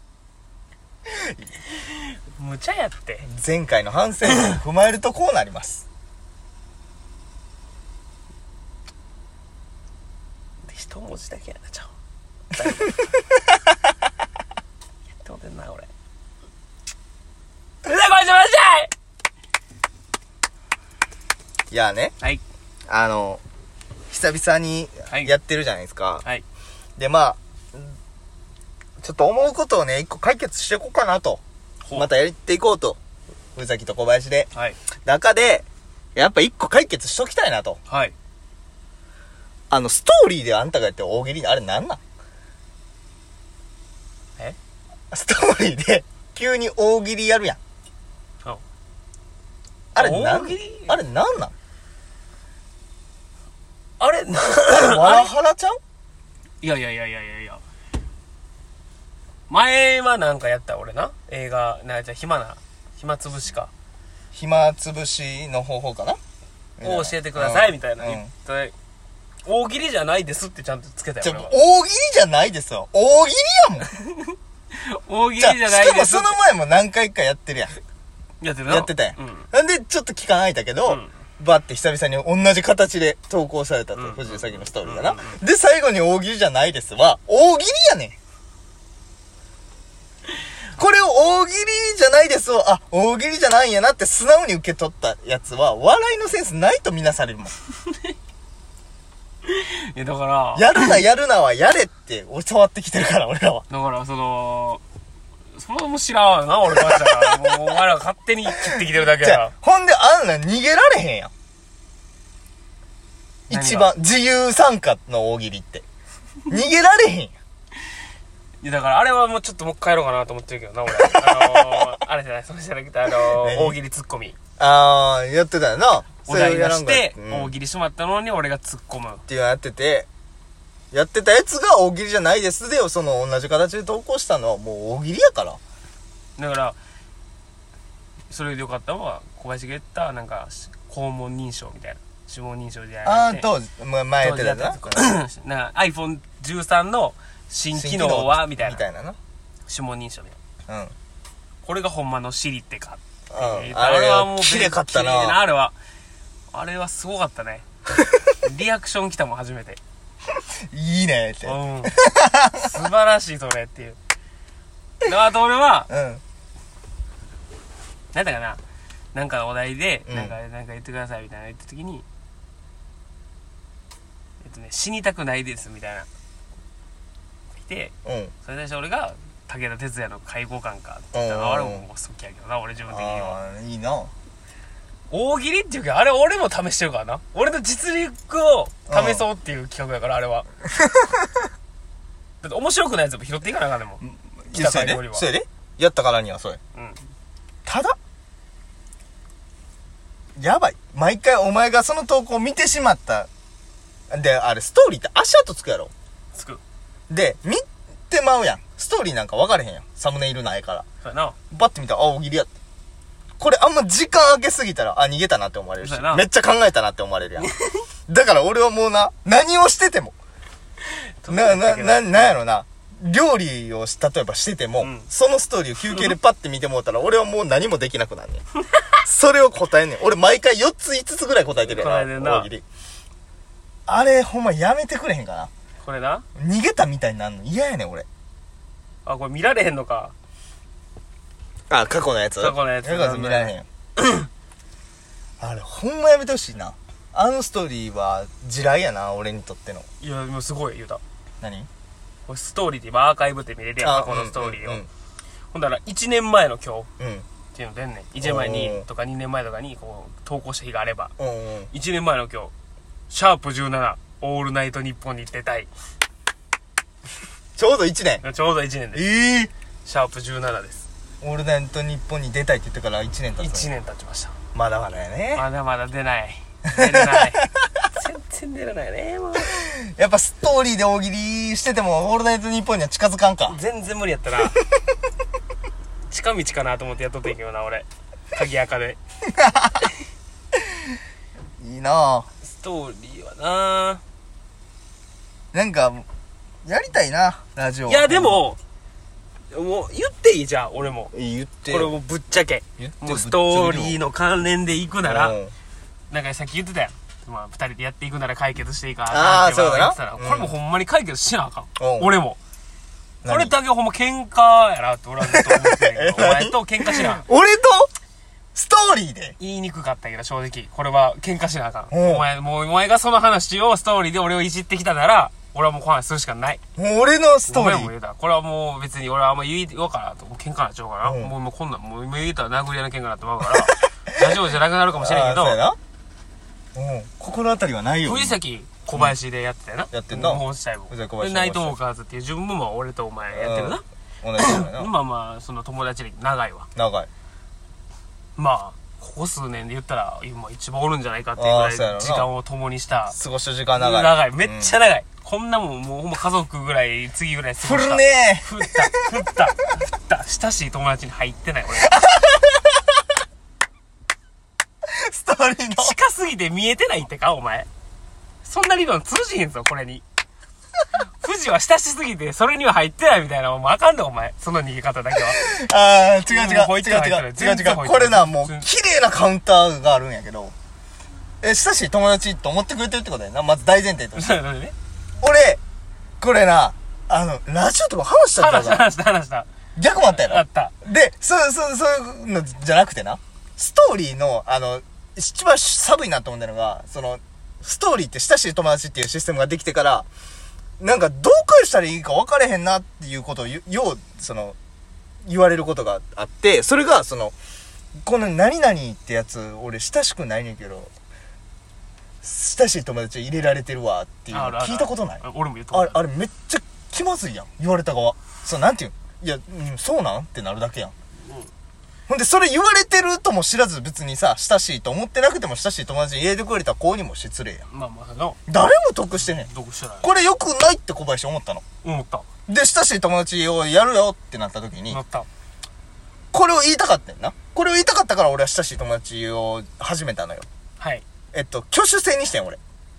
無茶やって。前回の反省を踏まえるとこうなります。一文字だけやな、 ちゃう。やってもてんな、俺。うざこいしましいやね、たはい。あの、久々にはいやってるじゃないですか。はい。で、まあ、ちょっと思うことをね、一個解決していこうかなと。ほうまたやっていこうと。藤崎と小林で。はい。中で、やっぱ一個解決しときたいなと。はい。あの、ストーリーであんたがやってる大喜利、あれなんなんえストーリーで、急に大喜利やるやん。ああれなん大喜利あれなんなんあれわらあはらちゃんれいやいやいやいやいやいや。前はなんかやった、俺な。映画、なんやった、暇な。暇つぶしか。暇つぶしの方法かなを教えてください、みたいな。うん言って大喜利じゃないですってちゃんとつけたちょよ、俺は。大喜利じゃないですよ。大喜利やもん。大喜利じゃあじゃなしいかもですその前も何回かやってるやん。やってるなやってたやんうん。。なんで、ちょっと聞かないだけど、うんバって久々に同じ形で投稿されたと、うん藤井咲のストーリーかな。で、最後に大喜利じゃないですは、大喜利やねん。これを大喜利じゃないですを、あ、大喜利じゃないんやなって素直に受け取ったやつは、笑いのセンスないとみなされるもん。いや、だから、や るな、やるなはやれって教わってきてるから、俺らは。だから、その、そのも知らんわな、俺からしたら。もう、お前らが勝手に切ってきてるだけじやゃあか、ほんであんな逃げられへんやん。何が一番、自由参加の大喜利って。逃げられへんやん。ら。いや、だから、あれはもうちょっともう一回やろうかなと思ってるけどな、俺。あのー、あれじゃない、それじゃなくて、あの ー、何大喜利ツッコミ。あー、やってたよな。お題出それをしやて、らんかうん大っ喜利しまったのに俺が突っ込む。ていうのやってて、やってたやつが大喜利じゃないですでよ、その同じ形で投稿したのはもう大喜利やから。だから、それでよかったのは、小林が言った、なんか、し肛門認証みたいな。指紋認証じゃなあくて。ー、当時、ま前やってたやつな。 な iPhone13 の新機能はみたいなみたいなな。指紋認証みたいなうん。これがほんまのシリってかうん。あれはもう、綺麗かった綺麗な。あれはあれはすごかっ たねリアクション来たもん初めていいねって。ううん。ん素晴らしいそれっていうであと俺はなんだかななんかお題で、うんなんかなんか言ってくださいみたいなの言った時にえっとね死にたくないですみたいな来てうん。それに対して俺が武田鉄矢の介護官かって言ったらあれももう好きやけどな俺自分的にはあー、いいな。大喜利っていうかあれ俺も試してるからな俺の実力を試そうっていう企画やからあ れはだって面白くないやつも拾っていかなあかんでもん来たそうやかいごりではそうやでやったからにはそれうんただやばい毎回お前がその投稿見てしまったであれストーリーって足跡つくやろつくで見てまうやんストーリーなんか分かれへんやんサムネイルないからそうやなバッて見たらあ大喜利やってこれあんま時間空けすぎたらあ逃げたなって思われるしそうやなめっちゃ考えたなって思われる やんだから俺はもうな何をしててもな、な、な、なんやろな。料理をし、例えばしてても、うんそのストーリーを休憩でパッて見てもうたら、俺はもう何もできなくなんねん。 それを答えんねん。俺毎回4つ5つぐらい答えてる答やえてんんな、な大喜利。あれ、ほんまやめてくれへんかこれなな。逃げたみたいになるの嫌やねん、俺。あこれ見られへんのかあ、過去のやつ過去のやつ過去のやつ見られへん。 あれ、ほんまやめてほしいな。あのストーリーは、地雷やな、俺にとっての。いやもうすごい言うた何これストーリーで今アーカイブって見れるやんかこのストーリーを、うんうんほんだら1年前の今日うん。うんっていうの出んねん1年前おーにとか2年前とかにこう投稿した日があればうんうん。 1年前の今日「シャープ #17 オールナイトニッポン」に出たいちょうど1年。ちょうど1年ですええシャープ17ですオールナイト日本に出たいって言ってから1年経つ1の年経ちましたまだまだやねまだまだ出 ない出れない全然出れないねもうやっぱストーリーで大喜利しててもオールナイト日本には近づかんか全然無理 やったな近道かなと思ってやっとってんけどな俺鍵垢でいいなぁストーリーはうんなんか、やりたいな、ラジオ。いや、で、も、もう言っていいじゃん、俺も。言ってこれもうぶっちゃけ。言ってもうストーリーのの関連で行くなら、なんかさっき言ってたやん。まあ、二人でやっていくなら解決していいかあーなってそうだな言ってたら、うんこれもうほんまに解決しなあかん。うん俺も。何俺だけほんま喧嘩やなって俺はずっと思ってる けど、えお前と喧嘩しな。俺と、ストーリーで。言いにくかったけど、正直。これは喧嘩しなあかん。うんお前、もうお前がその話をストーリーで俺をいじってきたなら、俺はもうこの話するしかない。もう俺のストおー前リもー。言うた。これはもう別に俺はあんま言おうからと、喧嘩なっちゃうから、うんもうもうこんなん、もう今言うたら殴り合いの喧嘩になってまう から、ラジオじゃなくなるかもしれんけあーそうやど、な。うん。心当たりはないよ。藤崎小林でやってたよな。んやってんなもうしたいもん。藤崎小林でナイトウォーカーズっていう自分も俺とお前やってるな。同じだよな。 まあまあ、その友達歴長いわ。長い。まあ、ここ数年で言ったら、今一番おるんじゃないかっていうあーぐそうやらろいな時間を共にした。過ごした時間長い。長い。めっちゃ。ゃ長い。こんなもん、もうほんま家族ぐらい、次ぐらい過ふごしたるね振った振った振った親しい友達に入ってない俺えストーリーの。近すぎて見えてないってかお前そんな理論通じへんぞこれに富士は親しすぎてそれには入ってないみたいなもうあかんでお前その逃げ方だ けはああ、違う違う。もう違入っう違てる入う。ってる違う全然違入ってう。るこれな、もう全、然綺麗なカウンターがあるんやけど。え、親しい友達と思ってくれてるってことやな。まず大前提として。そうだね俺、これな、あの、ラジオとか話したんちゃう話しかたな話した話した逆もあったやろあったで、そう、そう、そういうのじゃなくてな、ストーリーの、あの、一番寒いなと思ったのが、その、ストーリーって親しい友達っていうシステムができてから、なんか、どう返したらいいか分かれへんなっていうことをよ、よう、その、言われることがあって、それが、その、この何々ってやつ、俺親しくないねんけど、親しい友達入れられてるわっていうのあるある聞いたことない俺も言ったあれこ、とあれめっちゃ気まずいやん。言われた側。そう、なんていうんいや、うん、そうなんってなるだけやん。ほんで、それ言われてるとも知らず別にさ、親しいと思ってなくても親しい友達に入れてくれた子にも失礼やん。まあまあの誰も得してねん。どこしてないこれ良くないって小林思ったの。思ったで、親しい友達をやるよってなった時に乗、ったこれを言いたかったんやな。これを言いたかったから俺は親しい友達を始めたのよ。はいえっと、挙手制にしてん、俺。